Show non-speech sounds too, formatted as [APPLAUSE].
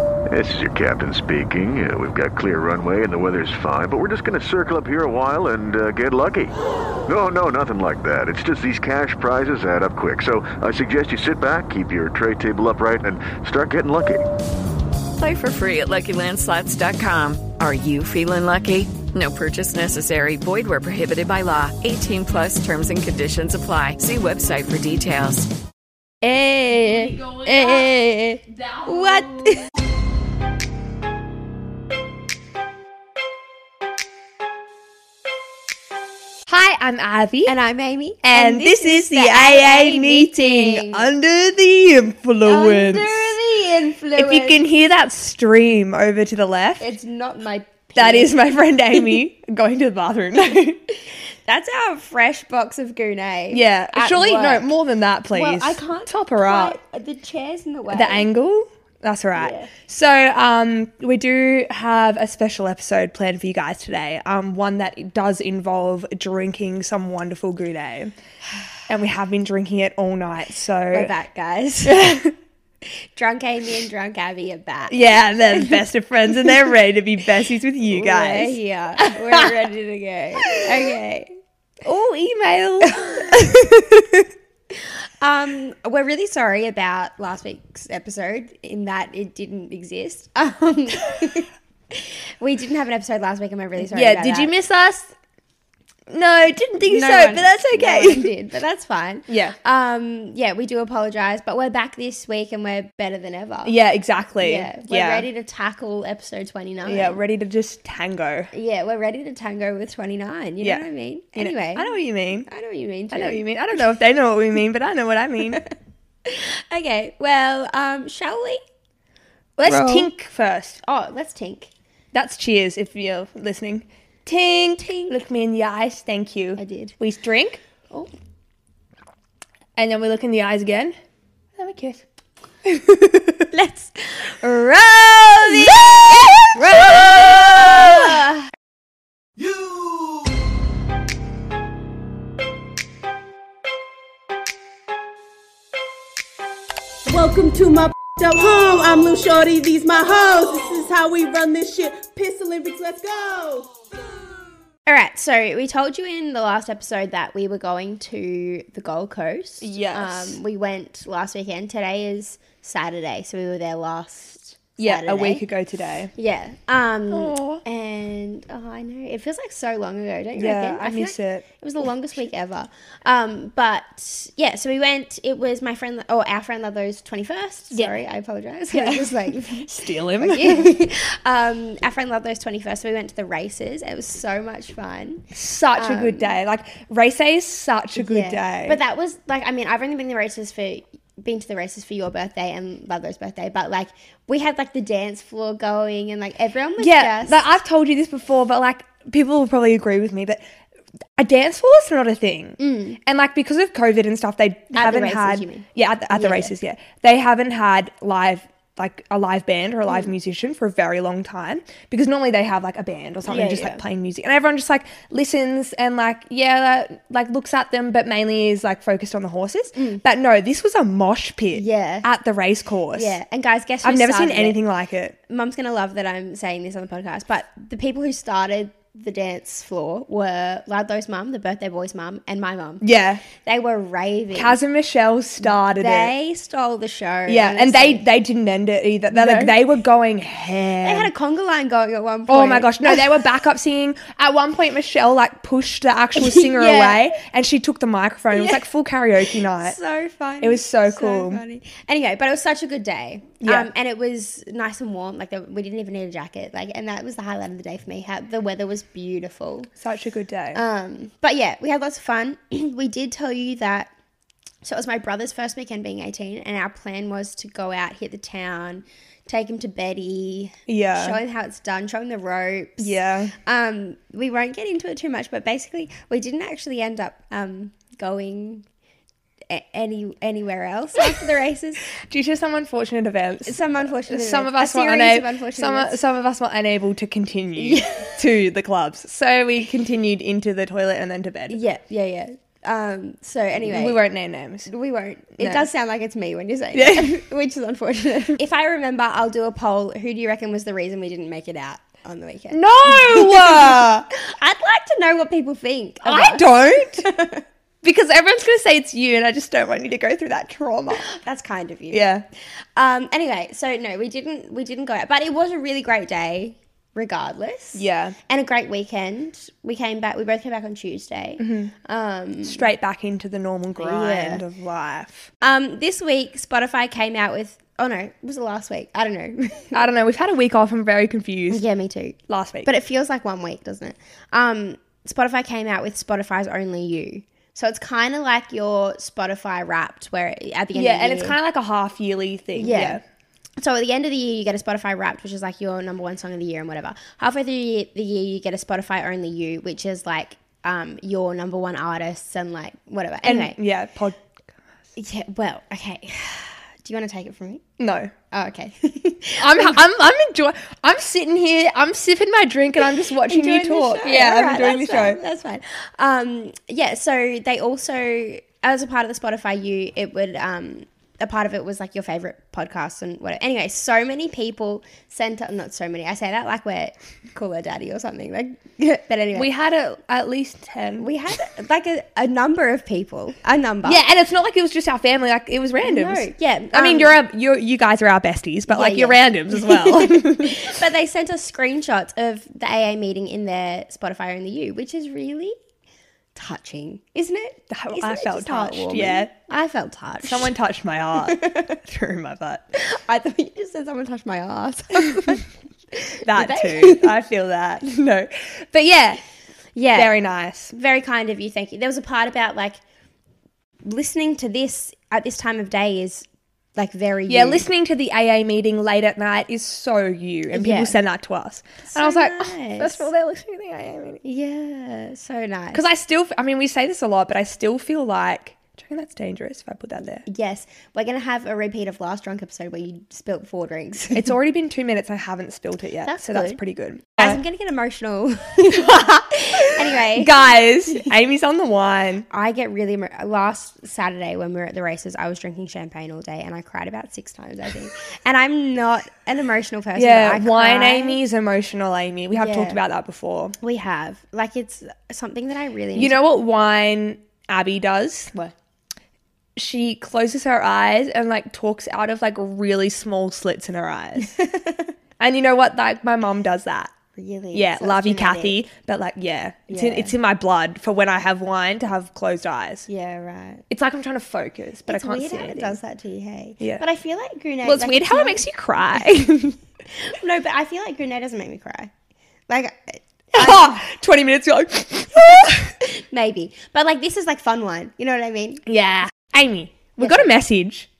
This is your captain speaking. Uh, we've got clear runway and the weather's fine, but we're just going to circle up here a while and uh, get lucky. No, no, nothing like that. It's just these cash prizes add up quick. So I suggest you sit back, keep your tray table upright, and start getting lucky. Play for free at LuckyLandSlots.com. Are you feeling lucky? No purchase necessary. Void where prohibited by law. 18 plus terms and conditions apply. See website for details. Hey, Going hey, Down. what? Hi, I'm Avi, And I'm Amy. and this is the AA meeting under the influence. Under the influence. If you can hear that stream over to the left, It's not my. that is my friend Amy going to the bathroom. That's our fresh box of Goonay. yeah, At surely work. no more than that, please. Well, I can't top her up. quite- The chair's in the way. The angle. That's all right. Yeah. So, um, we do have a special episode planned for you guys today. Um, one that does involve drinking some wonderful Gouda, and we have been drinking it all night. So, We're [LAUGHS] back, guys. drunk Amy and drunk Abby are back. yeah, [LAUGHS] they're the best of friends, and they're ready to be besties with you We're guys. here. [LAUGHS] We're ready to go. Okay. All email. [LAUGHS] Um, we're really sorry about last week's episode in that it didn't exist. [LAUGHS] Um, we didn't have an episode last week, and we're really sorry. yeah, about did you that. miss us? No, didn't think No so, one- but that's okay. No one did, but that's fine. Yeah. Um. Yeah, we do apologize, but we're back this week and we're better than ever. [LAUGHS] Yeah, exactly. Yeah. We're ready to tackle episode twenty nine. yeah, ready to just tango. yeah. We're ready to tango with twenty nine. You Yeah. know what I mean? You know, Anyway, I know what you mean. I know what you mean. Too. I know what you mean. I don't know if they know what we mean, but I know what I mean. [LAUGHS] Okay. Well, um, shall we? Let's Let's tink. tink first. Oh, let's tink. That's cheers if you're listening. Tink, tink. Look me in the eyes. Thank you. I did. We drink, [LAUGHS] Oh. and then we look in the eyes again. And then we kiss. Let's. Rosie! Welcome to my up home. I'm Lou Shorty. These my hoes. This is how we run this shit. Piss Olympics. Let's go. All right, so we told you in the last episode that we were going to the Gold Coast. Yes. Um, we went last weekend. Today is Saturday, so we were there last. Yeah, a Saturday. week ago today. Yeah. Um. Aw. And oh, I know it feels like so long ago, don't you? Yeah, reckon? I feel miss like it. It was the longest week ever. Um. But yeah, so we went. It was my friend or our friend Ludlow's twenty first. Sorry, I apologize. [LAUGHS] Yeah. I [LAUGHS] was like Steal him. um, our friend Ludlow's 21st, so we went to the races. It was so much fun. Such a good day. Like, race day is such a good day. Um, But that was like, I mean, I've only been to the races for, been to the races for your birthday and Ludlow's birthday, but like, we had like the dance floor going and like everyone was Yeah, just. but I've told you this before, but like people will probably agree with me, but a dance floor is not a thing. Mm. And like because of COVID and stuff, they haven't races, had you mean? yeah at the, at the races yeah they haven't had live like a live band or a Mm. live musician for a very long time because normally they have like a band or something Yeah, just like yeah. playing music and everyone just like listens and like yeah like- like looks at them but mainly is like focused on the horses but no this was a mosh pit Mm. Yeah. at the race course yeah, and guys, guess who I've never seen started it? anything like it Mum's gonna love that I'm saying this on the podcast, but the people who started the dance floor were Ludlow's mum, the birthday boy's mum, and my mum. yeah They were raving. Kaz and Michelle started it they stole the show. Yeah, and honestly. they they didn't end it either. They like they were going ham. They had a conga line going at one point. Oh my gosh! No, they [LAUGHS] were backup singing. At one point, Michelle like pushed the actual singer [LAUGHS] Yeah. away, and she took the microphone. It was like full karaoke night. [LAUGHS] so funny. It was so cool. funny. Anyway, but it was such a good day. Yeah. Um, and it was nice and warm. Like the, we didn't even need a jacket. Like, and that was the highlight of the day for me. How, the weather was beautiful. Such a good day. Um, but yeah, we had lots of fun. [CLEARS THROAT] we did tell you that. So it was my brother's first weekend being eighteen, and our plan was to go out, hit the town, take him to Betty, Yeah. show him how it's done, show him the ropes, yeah, um, we won't get into it too much, but basically, we didn't actually end up um, going a- any anywhere [LAUGHS] else after the races. due to some unfortunate events, Some unfortunate, some of events- us a were series of unable. unfortunate Some, events. some of us were unable to continue to the clubs, so we continued into the toilet and then to bed. yeah, yeah, yeah. Um, so anyway, We won't name names. We won't. It No. does sound like it's me when you say it, [LAUGHS] which [LAUGHS] is unfortunate. If I remember, I'll do a poll. Who do you reckon was the reason we didn't make it out on the weekend? No, [LAUGHS] I I'd like to know what people think. of [LAUGHS] us. don't. Because everyone's going to say it's you, and I just don't want you to go through that trauma. [GASPS] That's kind of you. Yeah. Um. Anyway, so no, we didn't. We didn't go out, but it was a really great day, regardless. Yeah. And a great weekend. We came back. We both came back on Tuesday. Mm-hmm. Um. Straight back into the normal grind Yeah. of life. Um. This week, Spotify came out with. Oh no, was it last week? I don't know. [LAUGHS] I don't know. We've had a week off. I'm very confused. yeah, me too. Last week. But it feels like one week, doesn't it? Um, Spotify came out with Spotify's Only You. So it's kind of like your Spotify wrapped, where at the end yeah, of the and year, it's kind of like a half yearly thing. Yeah. So at the end of the year, you get a Spotify Wrapped, which is like your number one song of the year and whatever. Halfway through the year, the year you get a Spotify Only You, which is like um, your number one artists and like whatever. And Anyway, yeah, pod. yeah, well, okay. [SIGHS] Do you want to take it from me? No. Oh, okay. [LAUGHS] I'm, I'm, I'm enjoying. I'm sitting here. I'm sipping my drink, and I'm just watching you Enjoying the talk. show. Yeah, I'm Alright, enjoying the that's show. fine, That's fine. Um, yeah, so they also, as a part of the Spotify U, it would, um, a part of it was like your favorite podcasts and whatever. Anyway, so many people sent, uh, not so many, I say that like we're cooler daddy or something. Like, [LAUGHS] but anyway, We we, had a, at least ten. we had like a, a number of people, a number. yeah, and it's not like it was just our family. Like it was randoms. No, yeah, I mean, um, you're our, you're you guys are our besties, but like yeah. you're randoms as [LAUGHS] [LAUGHS] well. But they sent us screenshots of the AA meeting in their Spotify only you, which is really touching, isn't it? I- Isn't I it felt just touched, heartwarming? yeah. I felt touched. [LAUGHS] Someone touched my heart through my butt. I thought you just said someone touched my [LAUGHS] ass. [LAUGHS] That Did [LAUGHS] too. I feel that. No, but yeah, yeah. Very, very nice. very kind of you. Thank you. There was a part about like listening to this at this time of day is like very Yeah, you. listening to the AA meeting late at night is so you, and people Yeah. send that to us. and I was So like, oh, nice. first of all, they're listening to the AA meeting. Yeah, so nice. Because I still, I mean, we say this a lot, but I still feel like, do you reckon that's dangerous if I put [LAUGHS] that there? yes, we're gonna have a repeat of last drunk episode where you spilt [LAUGHS] four drinks. It's already been two minutes. I haven't spilt it yet, That's so that's good. pretty good. Guys, I'm gonna get emotional. [LAUGHS] anyway, Guys, [LAUGHS] Amy's on the wine. I get really emo- last Saturday when we were at the races, I was drinking champagne all day and I cried about six times, I [LAUGHS] think. and I'm not an emotional person. Yeah, but I wine cry. Amy is emotional Amy. We have Yeah. talked about that before. We have like it's something that I really need You know what wine Abby does? What? She closes her eyes and like talks out of like really small slits in her [LAUGHS] eyes. and you know what? Like my mom does that. to really. Yeah, so it's love you, genetic. Kathy. But like, yeah, it's, In, Yeah. it's in my blood for when I have wine to have closed eyes. Yeah, right. It's like I'm trying to focus, but it's I can't weird see how anything. it does that to you, hey. Yeah. But I feel like Grunet. Well, it's like, weird how it not- makes you cry. [LAUGHS] [LAUGHS] No, but I feel like Grunet doesn't make me cry. Like Twenty minutes, you're like, [LAUGHS] [LAUGHS] maybe, but like this is like fun wine. You know what I mean? yeah. Amy, we got a message